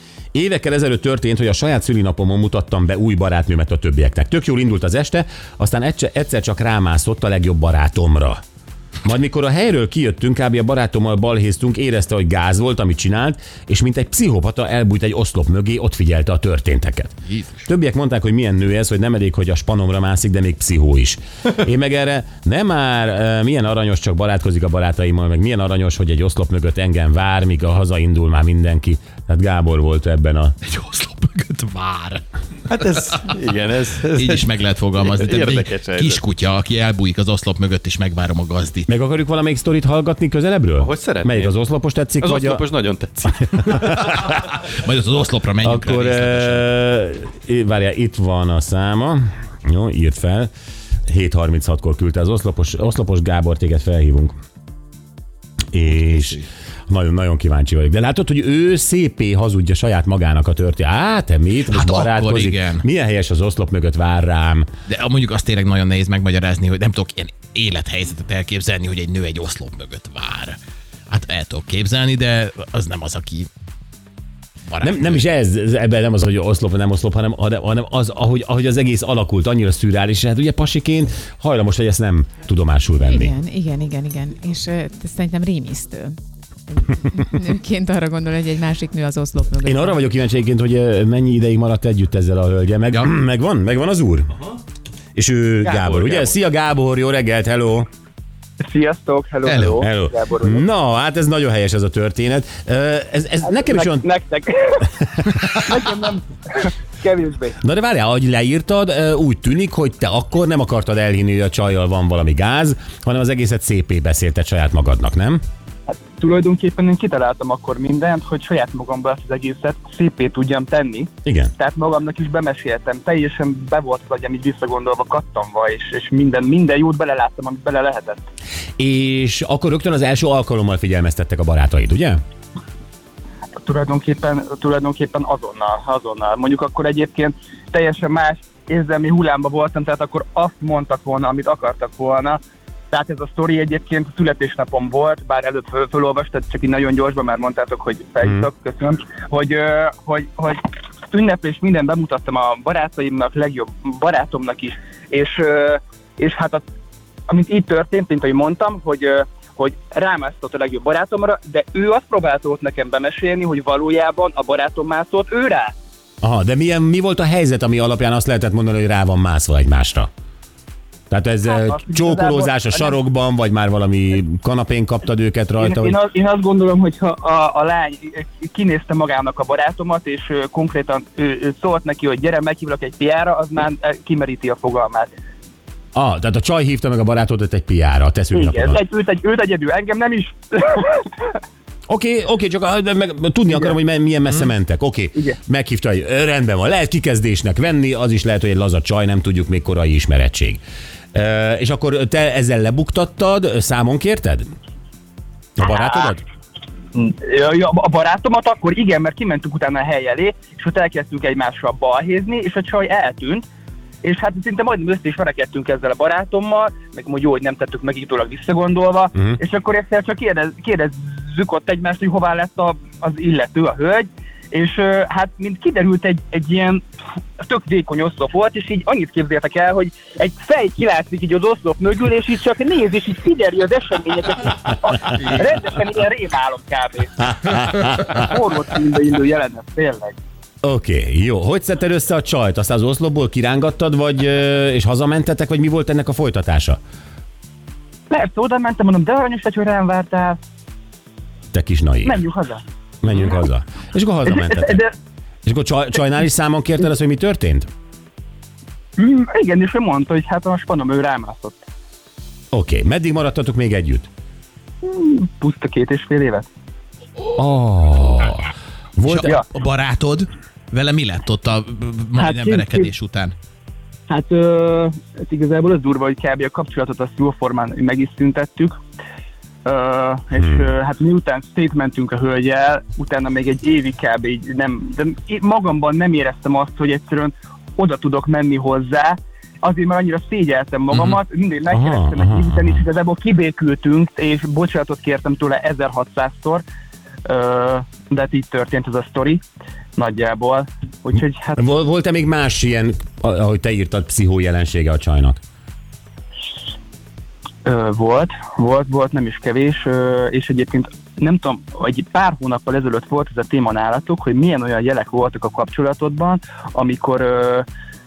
Évekkel ezelőtt történt, hogy a saját szülinapomon mutattam be új barátnőmet a többieknek. Tök jól indult az este, aztán egyszer csak rámászott a legjobb barátomra. Majd mikor a helyről kijöttünk, kb. a barátommal balhéztunk, érezte, hogy gáz volt, amit csinált, és mint egy pszichopata elbújt egy oszlop mögé, ott figyelte a történteket. Jézus. Többiek mondták, hogy milyen nő ez, hogy nem elég, hogy a spanomra mászik, de még pszichó is. Én meg erre nem már milyen aranyos, csak barátkozik a barátaimmal, meg milyen aranyos, hogy egy oszlop mögött engem vár, míg a hazaindul már mindenki. Tehát Gábor volt ebben a... Egy oszlop mögött vár. Hát ez, igen, ez, ez Így is meg lehet fogalmazni. Érdekes egy kiskutya, aki elbújik az oszlop mögött, és megvárom a gazdit. Meg akarjuk valamelyik sztorit hallgatni közelebbről? Ahogy szeretnél. Melyik az oszlopos tetszik? az vagy oszlopos nagyon tetszik. Majd az oszlopra a... menjünk Akkor, rá e... várjál, itt van a száma. Jó, írt fel. 7.36-kor küldte az oszlopos, oszlopos Gábor, téged felhívunk. És nagyon-nagyon kíváncsi vagyok. De látod, hogy ő szépé hazudja saját magának a történet. Á, te mit? Hát barátkozik. igen. Milyen helyes az oszlop mögött vár rám. De mondjuk azt tényleg nagyon nehéz megmagyarázni, hogy nem tudok ilyen élethelyzetet elképzelni, hogy egy nő egy oszlop mögött vár. Hát el tudok képzelni, de az nem az, aki barát. Nem, nem is ez, ez- ebben nem az, hogy oszlop, nem oszlop, hanem, hanem hanem az, ahogy, ahogy az egész alakult, annyira szürreális, hát ugye pasiként hajlamos, hogy ezt nem tudomásul venni. Igen, igen, igen, igen. És ez szerintem rémisztő. Nőként arra gondol, hogy egy másik nő az oszlop mögött. Én arra vagyok kíváncsi egyébként, hogy mennyi ideig maradt együtt ezzel a hölgyel. Meg, Ja. megvan? Megvan az úr? És ő Gábor, Gábor, ugye? Gábor. Szia Gábor, jó reggelt, hello! Sziasztok, hello, Hello. hello. hello. Gábor vagyok. Na, hát ez nagyon helyes ez a történet. Ez, ez nekem is Ne- olyan... Nektek. Nekem nem. Kevésbé. Na de várjál, ahogy leírtad, úgy tűnik, hogy te akkor nem akartad elhinni, hogy a csajjal van valami gáz, hanem az egészet szépé beszélted saját magadnak, nem? Tulajdonképpen én kitaláltam akkor mindent, hogy saját magamban ezt az egészet szépé tudjam tenni. Igen. Tehát magamnak is bemeséltem. Teljesen be volt az agyam így visszagondolva kattanva, és, és minden, minden jót beleláttam, amit bele lehetett. És akkor rögtön az első alkalommal figyelmeztettek a barátaid, ugye? Tulajdonképpen, tulajdonképpen azonnal, azonnal. Mondjuk akkor egyébként teljesen más érzelmi hullámba voltam, tehát akkor azt mondtak volna, amit akartak volna. Tehát ez a sztori egyébként a születésnapom volt, bár előtt föl, fölolvastad, csak így nagyon gyorsban már mondtátok, hogy felhívtak, köszönöm, hogy, hogy, hogy ünneplés minden bemutattam a barátaimnak, legjobb barátomnak is, és, és hát a, amint így történt, mint ahogy mondtam, hogy hogy rámászott a legjobb barátomra, de ő azt próbálta ott nekem bemesélni, hogy valójában a barátom mászott ő rá. Aha, de milyen, mi volt a helyzet, ami alapján azt lehetett mondani, hogy rá van mászva egymásra? Tehát ez Hát, azt csókolózás a sarokban, vagy már valami kanapén kaptad őket Én, rajta? én, Hogy... az, én azt gondolom, hogy ha a, a lány kinézte magának a barátomat, és ő, konkrétan ő, ő szólt neki, hogy gyere, meghívlak egy piára, az már kimeríti a fogalmát. Ah, tehát a csaj hívta meg a barátodat egy piára a te Igen, egy, őt, egy, őt egyedül, engem nem is. Oké, oké, csak ah, de meg, tudni akarom, hogy milyen messze mentek. Oké, Igen. meghívta, rendben van, lehet kikezdésnek venni, az is lehet, hogy egy laza csaj, nem tudjuk, még korai ismerettség. És akkor te ezzel lebuktattad, számon kérted? A barátodat? Ja, a barátomat akkor igen, mert kimentünk utána a hely elé, és ott elkezdtünk egymással balhézni, és a csaj eltűnt, és hát szinte majdnem össze is verekedtünk ezzel a barátommal, meg hogy jó, hogy nem tettük meg így visszagondolva, uh-huh. és akkor egyszer csak kérdez, kérdezzük ott egymást, hogy hová lett a, az illető, a hölgy, és hát mint kiderült egy, egy ilyen tök vékony oszlop volt, és így annyit képzeltek el, hogy egy fej kilátszik így az oszlop mögül, és így csak néz, és így figyeli az eseményeket. Rendesen ilyen rémálom kb. Horror filmbe indul jelenet, tényleg. Oké, okay, jó. Hogy szedted össze a csajt? Aztán az oszlopból kirángattad, vagy, és hazamentetek, vagy mi volt ennek a folytatása? Persze, oda mentem, mondom, de aranyos vagy, hogy rám vártál, Te kis naív. menjünk haza. Menjünk haza. És akkor hazamentetek. de, És akkor csaj, csajnál is számon kérted azt, hogy mi történt? mm, igen, és ő mondta, hogy hát a spanom ő rámászott. Oké, okay. meddig maradtatok még együtt? Puszta két és fél évet. Oh. Volt, Ja. A barátod, vele mi lett ott a majdnem Hát, verekedés után? Hát, ö, hát igazából az durva, hogy kb. a kapcsolatot azt jóformán meg is szüntettük. Ö, és Hmm. ö, hát miután szétmentünk a hölgyel, utána még egy évig kb. így nem, de én magamban nem éreztem azt, hogy egyszerűen oda tudok menni hozzá, azért mert annyira szégyeltem magamat, uh-huh. mindig megkerestem egy héten, és igazából kibékültünk, és bocsánatot kértem tőle 1600-szor, Ö, de hát így történt ez a sztori nagyjából. Úgyhogy hát Vol- volt-e még más ilyen, ahogy te írtad, pszichó jelensége a csajnak? Volt, volt, volt, nem is kevés, és egyébként nem tudom, egy pár hónappal ezelőtt volt ez a téma nálatok, hogy milyen olyan jelek voltak a kapcsolatodban, amikor